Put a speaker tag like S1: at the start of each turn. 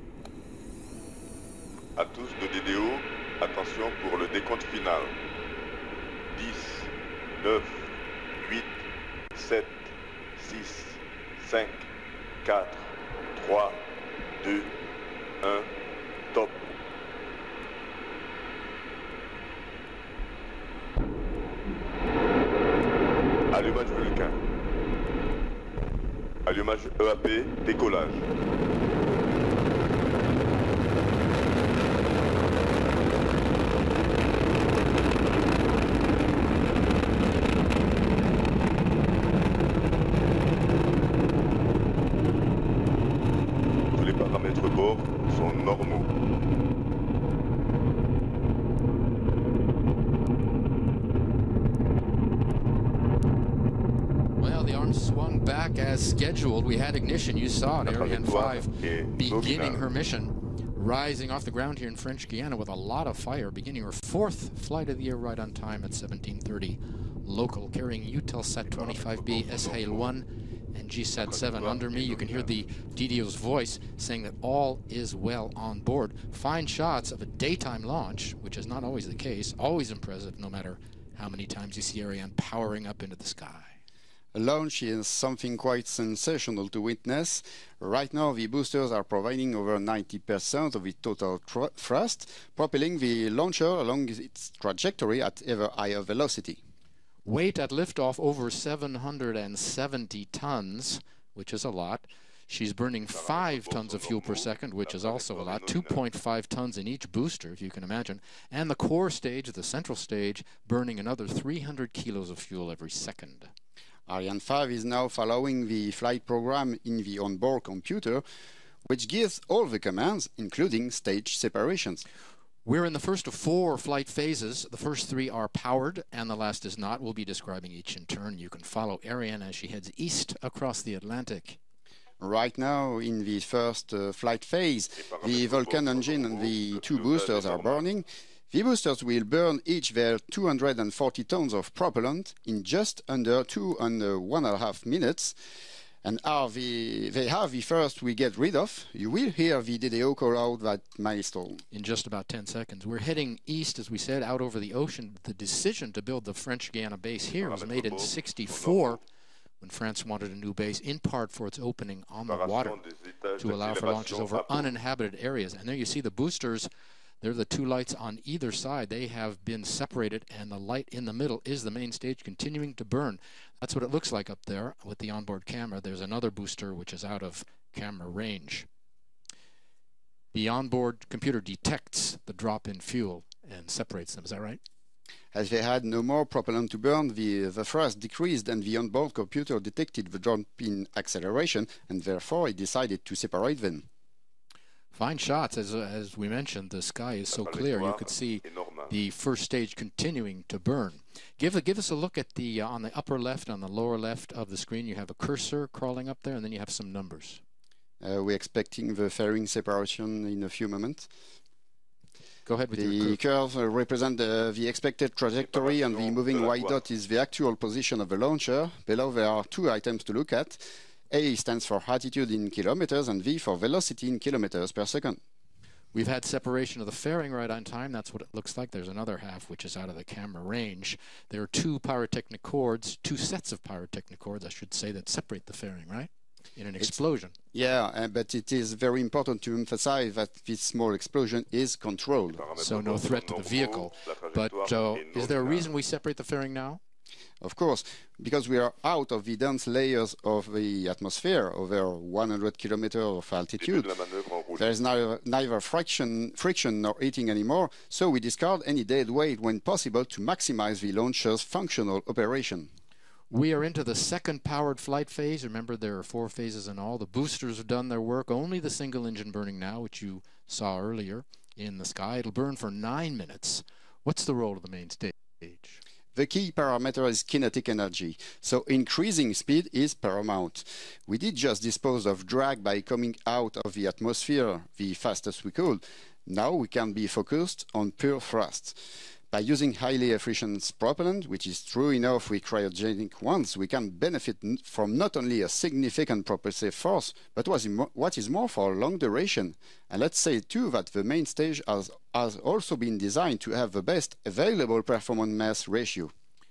S1: À tous de DDO, attention pour le décompte final. 10, 9, 8, 7, 6, 5, 4, 3, 2, 1, top. Allumage Vulcain. Allumage EAP, décollage. Tous les paramètres bord sont normaux.
S2: Swung back as scheduled. We had ignition. You saw it, Ariane 5 beginning her mission, rising off the ground here in French Guiana with a lot of fire, beginning her fourth flight of the year right on time at 1730 local, carrying Eutelsat 25B, Es'hail 1, and GSAT 7. Under me, you can hear the DDO's voice saying that all is well on board. Fine shots of a daytime launch, which is not always the case, always impressive no matter how many times you see Ariane powering up into the sky.
S3: Launch is something quite sensational to witness. Right now, the boosters are providing over 90% of the total thrust, propelling the launcher along its trajectory at ever higher velocity.
S2: Weight at liftoff over 770 tons, which is a lot. She's burning 5 tons of fuel per second, which is also a lot. 2.5 tons in each booster, if you can imagine. And the core stage, the central stage, burning another 300 kilos of fuel every second.
S3: Ariane 5 is now following the flight program in the onboard computer, which gives all the commands, including stage separations.
S2: We're in the first of four flight phases. The first three are powered, and the last is not. We'll be describing each in turn. You can follow Ariane as she heads east across the Atlantic.
S3: Right now, in the first uh, flight phase, the Vulcan engine and the two boosters are burning. The boosters will burn each their 240 tons of propellant in just under two and one and a half minutes. And are the, they have the first we get rid of. You will hear the DDO call out that milestone.
S2: in just about 10 seconds. We're heading east, as we said, out over the ocean. The decision to build the French Guiana base here was made in 64 when France wanted a new base, in part for its opening on the water to allow for launches over uninhabited areas. And there you see the boosters. They're the two lights on either side. They have been separated, and the light in the middle is the main stage continuing to burn. That's what it looks like up there with the onboard camera. There's another booster which is out of camera range. The onboard computer detects the drop in fuel and separates them. Is that right?
S3: As they had no more propellant to burn, the, the thrust decreased and the onboard computer detected the drop in acceleration and therefore it decided to separate them.
S2: Fine shots, as as we mentioned. The sky is so clear, you could see the first stage continuing to burn. Give a, give us a look at the uh, on the upper left, on the lower left of the screen. You have a cursor crawling up there, and then you have some numbers.
S3: Uh, we're expecting the fairing separation in a few moments.
S2: Go ahead with
S3: The
S2: your cur-
S3: curves uh, represent the, the expected trajectory and the moving white dot is the actual position of the launcher. Below there are two items to look at. A stands for altitude in kilometers and V for velocity in kilometers per second.
S2: We've had separation of the fairing right on time. That's what it looks like. There's another half which is out of the camera range. There are two pyrotechnic cords, two sets of pyrotechnic cords, I should say, that separate the fairing, right? In an explosion.
S3: Yeah, uh, but it is very important to emphasize that this small explosion is controlled.
S2: So no threat to the vehicle. But uh, is there a reason we separate the fairing now?
S3: Of course, because we are out of the dense layers of the atmosphere over 100 kilometers of altitude. There is neither, neither friction, friction nor heating anymore, so we discard any dead weight when possible to maximize the launcher's functional operation.
S2: We are into the second powered flight phase. Remember, there are four phases in all. The boosters have done their work. Only the single engine burning now, which you saw earlier in the sky. It'll burn for nine minutes. What's the role of the main stage?
S3: The key parameter is kinetic energy, so increasing speed is paramount. We did just dispose of drag by coming out of the atmosphere the fastest we could. Now we can be focused on pure thrust. By using highly efficient propellant, which is true enough with cryogenic ones, we can benefit from not only a significant propulsive force, but what is more for long duration. And let's say too that the main stage has, has also been designed to have the best available performance mass ratio.